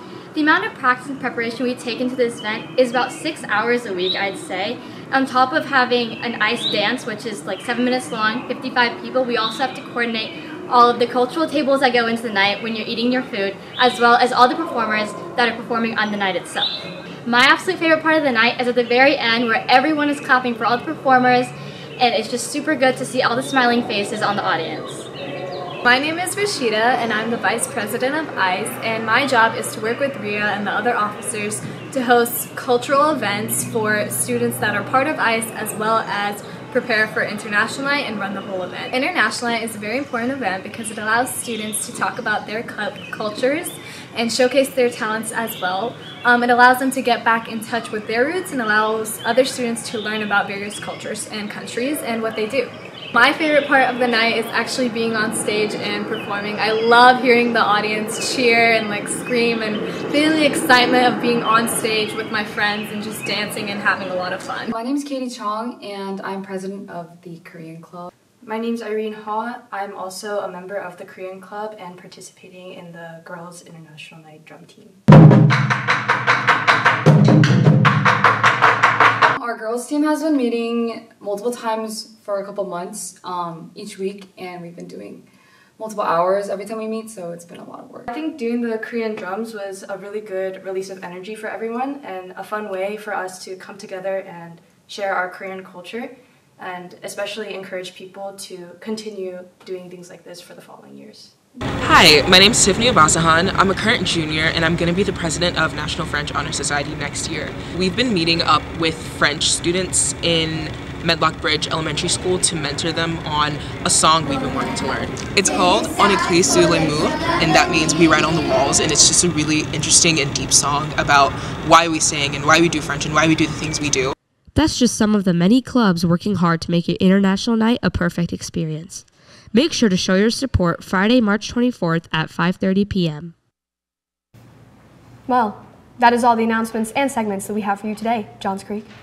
The amount of practice and preparation we take into this event is about six hours a week, I'd say. On top of having an ice dance, which is like seven minutes long, 55 people, we also have to coordinate all of the cultural tables that go into the night when you're eating your food, as well as all the performers that are performing on the night itself. My absolute favorite part of the night is at the very end where everyone is clapping for all the performers and it's just super good to see all the smiling faces on the audience. My name is Rashida and I'm the Vice President of ICE and my job is to work with Ria and the other officers to host cultural events for students that are part of ICE as well as prepare for International Night and run the whole event. International Night is a very important event because it allows students to talk about their cultures and showcase their talents as well. Um, it allows them to get back in touch with their roots and allows other students to learn about various cultures and countries and what they do. My favorite part of the night is actually being on stage and performing. I love hearing the audience cheer and like scream and feeling the excitement of being on stage with my friends and just dancing and having a lot of fun. My name is Katie Chong and I'm president of the Korean Club. My name is Irene Ha. I'm also a member of the Korean Club and participating in the Girls International Night drum team. Our girls team has been meeting multiple times for a couple months um, each week and we've been doing multiple hours every time we meet so it's been a lot of work. I think doing the Korean drums was a really good release of energy for everyone and a fun way for us to come together and share our Korean culture and especially encourage people to continue doing things like this for the following years. Hi, my name is Tiffany Abasahan. I'm a current junior and I'm going to be the president of National French Honor Society next year. We've been meeting up with French students in Medlock Bridge Elementary School to mentor them on a song we've been wanting to learn. It's called On écrit sur les murs, and that means we write on the walls, and it's just a really interesting and deep song about why we sing and why we do French and why we do the things we do. That's just some of the many clubs working hard to make your International Night a perfect experience. Make sure to show your support Friday, March 24th at 5:30 p.m. Well, that is all the announcements and segments that we have for you today, Johns Creek.